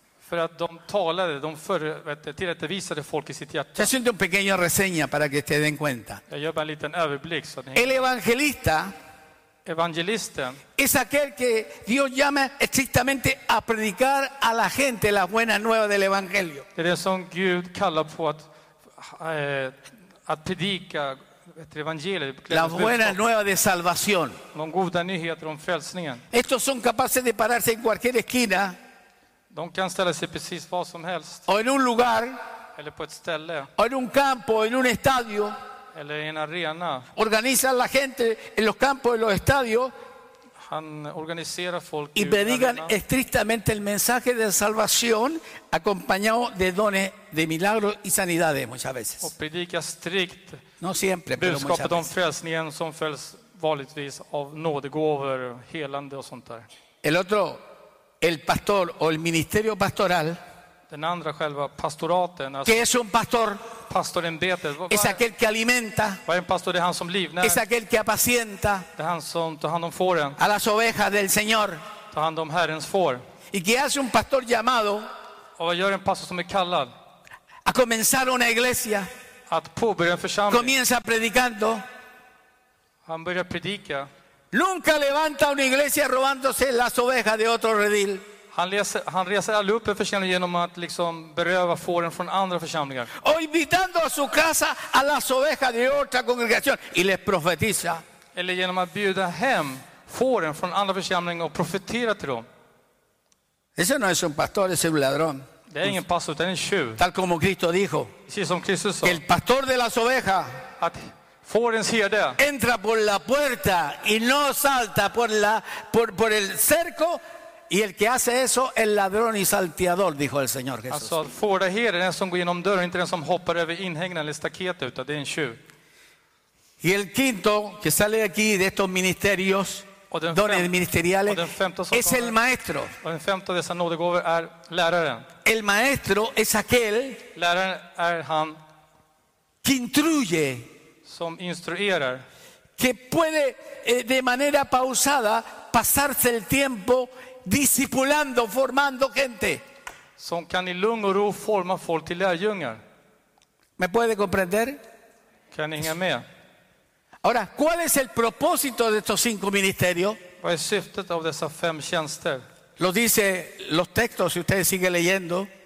För att de talade, de för, vet, du, tillrättavisade folk i sitt hjärta. Se siente un pequeño reseña para que te den cuenta. Jag gör bara en liten överblick. Så att ni... El evangelista Evangelisten, es aquel que Dios llama estrictamente a predicar a la gente las buenas nuevas del evangelio. det är det som Gud kallar på att, eh, att predika vet, du, evangeliet, Las glädjens buenas budskap, nuevas de salvación. de goda nyheter om frälsningen. Estos son capaces de pararse en cualquier esquina De kan ställa sig precis var som helst, o en un lugar eller på ett ställe, o en un campo o en un estadio eller i en arena. organizan la gente en los campos, en los estadios, Han organiserar folk y i predican arena. estrictamente el mensaje de salvación acompañado de dones de milagros y sanidades muchas och veces. predikar strikt No siempre, pero muchas budskapet om veces. frälsningen som följs vanligtvis av nådegåvor, helande och sånt där. El otro, el pastor o el ministerio pastoral, Den andra själva pastoraten, alltså que es un pastor, pastorämbetet. Vad, es vad, är, aquel que alimenta, vad är en pastor? Det är han som livnär, es aquel que apacienta det är han som tar hand om fåren, a las ovejas del Señor tar hand om Herrens får. y que hace un pastor llamado Och vad gör en pastor som är kallad? a comenzar una iglesia, Att påbörja en församling. comienza predicando, Han börjar predika. Nunca levanta una iglesia robándose las ovejas de otro redil. Han, läser, han reser aldrig upp en församling genom att liksom beröva fåren från andra församlingar. O invitando a su casa a las ovejas de otra congregación. Y les profetiza. Eller genom att bjuda hem fåren från andra församlingar och profetera till dem. Ese no es un pastor, ese es un ladrón. Det är ingen pastor, utan en tjuv. Tal como Cristo dijo. Precis som Kristus sa, Que el pastor de las ovejas att fårens herde, entra por la puerta y no salta por, la, por, por el cerco. Y el que hace eso es ladrón y salteador, dijo el Señor Jesús. alltså att fåraherden är den som går genom dörren, inte den som hoppar över inhägnaden eller staketet, utan det är en tjuv. Y el quinto que sale de aquí de estos ministerios, O del dones fem- ministeriales, o del femto es socorro. el maestro. Och den femte av dessa nådegåvor är läraren. El maestro es aquel Läraren är han que instruye, som instruerar, que puede eh, de manera pausada pasarse el tiempo discipulando, formando gente. som kan i lugn och ro forma folk till lärjungar. ¿Me puede comprender? Kan ni hänga med? Ahora, ¿cuál es el propósito de estos cinco ministerios? Vad är syftet av dessa fem tjänster? Lo dice los textos, si ustedes siguen leyendo.